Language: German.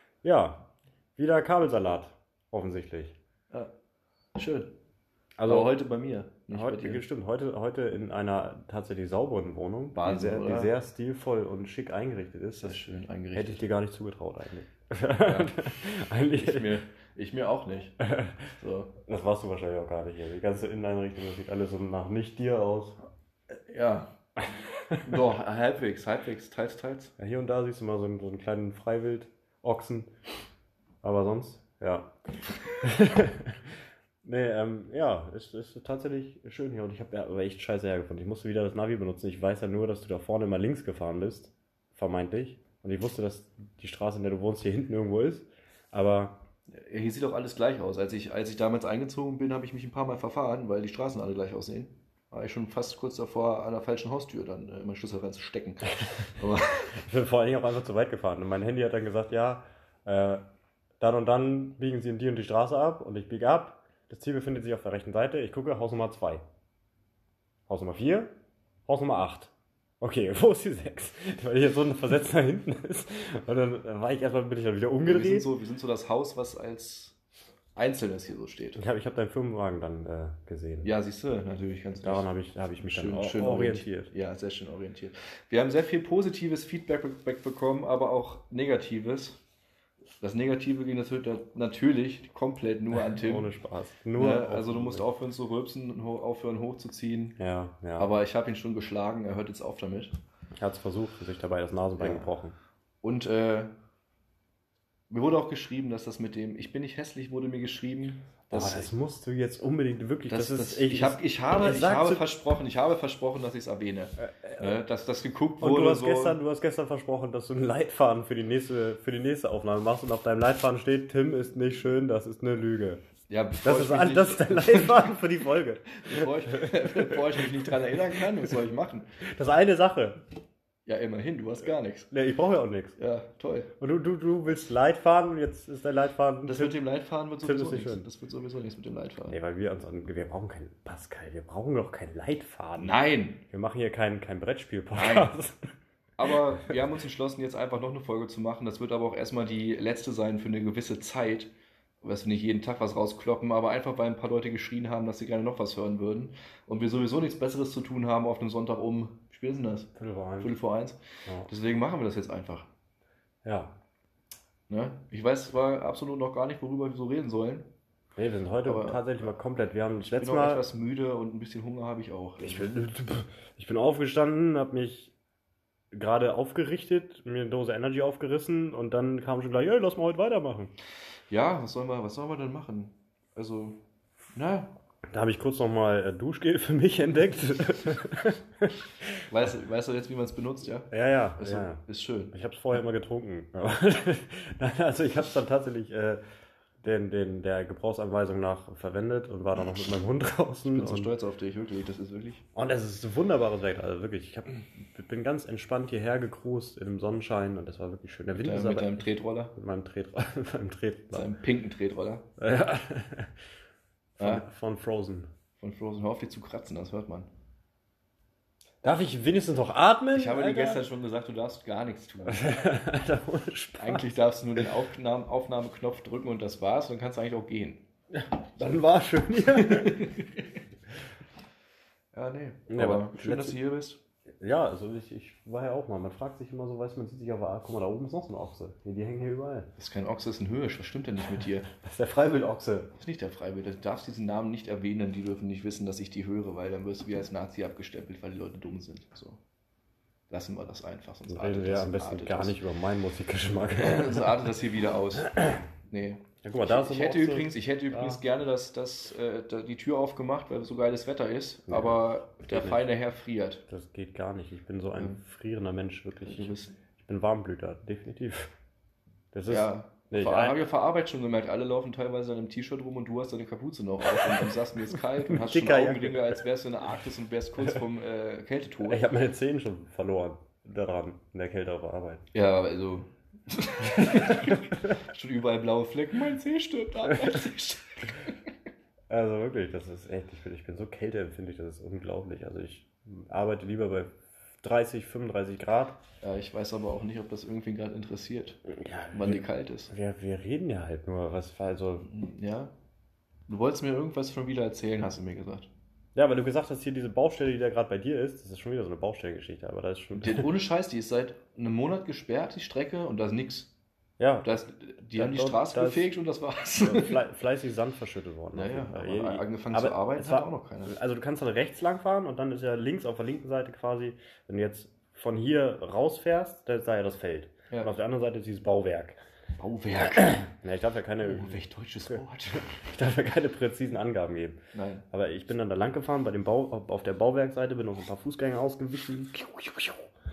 Ja, wieder Kabelsalat, offensichtlich. Ja. Schön. Also Aber heute bei mir. Nicht heute, bei dir. stimmt, heute, heute in einer tatsächlich sauberen Wohnung, die Wahnsinn, sehr, die oder? sehr stilvoll und schick eingerichtet ist. Ist das schön hätte ich eingerichtet? dir gar nicht zugetraut eigentlich. Ja. eigentlich ich, mir, ich mir auch nicht. So. Das warst du wahrscheinlich auch gar nicht hier. Die ganze Inneneinrichtung, das sieht alles so nach nicht dir aus. Ja. Doch, halbwegs, halbwegs, teils, teils. Ja, hier und da siehst du mal so einen, so einen kleinen Freiwild-Ochsen. Aber sonst, ja. nee, ähm, ja, es ist tatsächlich schön hier und ich habe ja aber echt scheiße hergefunden. Ich musste wieder das Navi benutzen. Ich weiß ja nur, dass du da vorne immer links gefahren bist, vermeintlich. Und ich wusste, dass die Straße, in der du wohnst, hier hinten irgendwo ist. Aber Ja, Hier sieht doch alles gleich aus. Als ich, als ich damals eingezogen bin, habe ich mich ein paar Mal verfahren, weil die Straßen alle gleich aussehen. War ich schon fast kurz davor, an der falschen Haustür dann äh, meinen Schlüssel reinzustecken. Aber ich bin vor allen Dingen auch einfach zu weit gefahren. Und mein Handy hat dann gesagt, ja, äh, dann und dann biegen sie in die und die Straße ab und ich biege ab. Das Ziel befindet sich auf der rechten Seite. Ich gucke, Haus Nummer 2. Haus Nummer 4, Haus Nummer 8. Okay, wo ist die 6? Weil hier so ein Versetz da hinten ist. Und dann dann war ich erstmal, bin ich dann wir wieder sind, umgedreht. so, wir sind so das Haus, was als Einzelnes hier so steht. Ja, ich habe deinen Firmenwagen dann äh, gesehen. Ja, siehst du, natürlich ganz Daran habe ich, hab ich mich schön, dann schön orientiert. orientiert. Ja, sehr schön orientiert. Wir haben sehr viel positives Feedback back bekommen, aber auch negatives. Das Negative ging natürlich, natürlich komplett nur an Tim. Ohne Spaß. Nur Nur ne? Also du auf- musst aufhören zu rülpsen und ho- aufhören hochzuziehen. Ja, ja. Aber ich habe ihn schon geschlagen, er hört jetzt auf damit. er hat es versucht und sich dabei das Nasenbein Ja. gebrochen. Und äh, mir wurde auch geschrieben, dass das mit dem Ich bin nicht hässlich wurde mir geschrieben. Boah, dass- das, musst du jetzt unbedingt wirklich. Das, Das, das, ist ich, hab, ich habe, ich sag habe zu- versprochen, ich habe versprochen, dass ich es erwähne. Ne, dass das geguckt Äh, Und wurde. du hast, so. gestern, du hast gestern versprochen, dass du einen Leitfaden für die, nächste, für die nächste Aufnahme machst und auf deinem Leitfaden steht, Tim ist nicht schön, das ist eine Lüge. ja, bevor Das ich ist, mich all, nicht- das ist dein Leitfaden für die Folge. bevor, ich, bevor ich mich nicht dran erinnern kann, was soll ich machen? Das ist eine Sache. Ja, immerhin, du hast gar nichts. Nee, ich brauche ja auch nichts. Ja, toll. Und du, du, du willst Leitfaden und jetzt ist dein Leitfaden. Das mit dem Leitfaden wird Tim sowieso ist nicht nichts. schön. Das wird sowieso nichts mit dem Leitfaden. nee, weil wir uns an, wir brauchen keinen Pascal, wir brauchen doch keinen Leitfaden. Nein, Wir machen hier keinen kein Brettspiel-Podcast. aber wir haben uns entschlossen, jetzt einfach noch eine Folge zu machen. Das wird aber auch erstmal die letzte sein für eine gewisse Zeit, dass wir nicht jeden Tag was rauskloppen, aber einfach weil ein paar Leute geschrien haben, dass sie gerne noch was hören würden und wir sowieso nichts Besseres zu tun haben auf einem Sonntag um, wie spät ist denn das? Viertel vor eins. Viertel vor eins. Ja. Deswegen machen wir das jetzt einfach. Ja. Ne? Ich weiß zwar absolut noch gar nicht, worüber wir so reden sollen. Nee, wir sind heute Aber- tatsächlich mal komplett. Wir haben das Ich bin letzte auch Mal. etwas müde und ein bisschen Hunger habe ich auch. Ich bin, ich bin aufgestanden, habe mich gerade aufgerichtet, mir eine Dose Energy aufgerissen und dann kam schon gleich, ey, lass mal heute weitermachen. Ja, was sollen wir, was sollen wir denn machen? Also, na, Da habe ich kurz nochmal Duschgel für mich entdeckt. weißt, weißt du jetzt, wie man es benutzt, ja? ja, ja, Ist, ja. ist schön. Ich habe es vorher immer getrunken. Aber Nein, also ich habe es dann tatsächlich äh, den, den, der Gebrauchsanweisung nach verwendet und war dann noch mit meinem Hund Ich draußen. bin so und- stolz auf dich, wirklich. Das ist wirklich. Und es ist ein wunderbares Wetter, also wirklich. Ich hab, bin ganz entspannt hierher gecruist im Sonnenschein und das war wirklich schön. Der Wind Mit ist deinem, aber mit deinem Tretroller. mit meinem Tret, mit meinem Tret, Mit deinem pinken Tretroller Ja. Von, Ja. von Frozen. von Frozen. Hör auf, dich zu kratzen, das hört man. Darf ich wenigstens noch atmen? Ich habe dir Alter? gestern schon gesagt, du darfst gar nichts tun. Alter, ohne Spaß. Eigentlich darfst du nur den Aufnahme, Aufnahmeknopf drücken und das war's. Dann kannst du eigentlich auch gehen. Dann war schön hier. Ja, nee. Ja, aber aber schön, dass du hier bist. ja, also ich, ich war ja auch mal. Man fragt sich immer so, weiß man sieht sich aber, ah, guck mal, da oben ist noch so eine Ochse. Die, die hängen hier überall. Das ist kein Ochse, das ist ein Hirsch. Was stimmt denn nicht mit dir? Das ist der Freiwillochse. Das ist nicht der Freiwillige. Du darfst diesen Namen nicht erwähnen. Die dürfen nicht wissen, dass ich die höre, weil dann wirst du wieder als Nazi abgestempelt, weil die Leute dumm sind. So. Lassen wir das einfach. Sonst Dann reden wir das- am besten artet gar das- nicht über meinen Musikgeschmack. ja, Sonst artet das hier wieder aus. Nee. guck mal, da ist so Ich eine hätte Ochse. übrigens, ich hätte übrigens gerne das, das, äh, da- die Tür aufgemacht, weil so geiles Wetter ist, aber der nicht. feine Herr friert. Das geht gar nicht. Ich bin so ein frierender Mensch, wirklich. Du Ich, bist, bin Warmblüter, definitiv. Das ist. ja, nee, ich- vor, habe ich vor Arbeit schon gemerkt, alle laufen teilweise dann im T-Shirt rum und du hast deine Kapuze noch auf und du sagst mir ist kalt und hast schon Dicker Jacke. Augenringe, als wärst du in der Arktis und wärst kurz vom äh, Kältetod. ich habe meine Zehen schon verloren daran, in der Kälte auf der Arbeit. Ja, aber also. Ah, schon überall blaue Flecken. Mein Zeh stirbt ab. Mein Zeh stirbt. Also wirklich, das ist echt, ich bin, ich bin so kälteempfindlich, das ist unglaublich. Also ich arbeite lieber bei 30, 35 Grad. Ja, ich weiß aber auch nicht, ob das irgendwie gerade interessiert, Ja, wann dir wir, kalt ist. wir, wir reden ja halt nur, was also. Ja? Du wolltest mir irgendwas schon wieder erzählen, hast du mir gesagt. Ja, weil du gesagt hast, hier diese Baustelle, die da gerade bei dir ist, das ist schon wieder so eine Baustellengeschichte, aber da ist schon. Die, ohne Scheiß, die ist seit einem Monat gesperrt, die Strecke, und da ist nix. Ja, Da ist, die Ja, haben die doch, Straße das- gefegt und das war's. fle fleißig Sand verschüttet worden. auf Naja, jeden Fall. aber Ja, angefangen aber zu arbeiten es hat war- auch noch keiner. Also du kannst dann rechts lang fahren und dann ist ja links auf der linken Seite quasi, wenn du jetzt von hier rausfährst, da ist da ja das Feld. Und auf Ja. der anderen Seite ist dieses Bauwerk. Bauwerk. Na, ich darf ja keine, Oh, welch deutsches Wort. ich darf ja keine präzisen Angaben geben. Nein. Aber ich bin dann da lang gefahren bei dem Bau, auf- auf der Bauwerkseite, bin auf ein paar Fußgänger ausgewichen.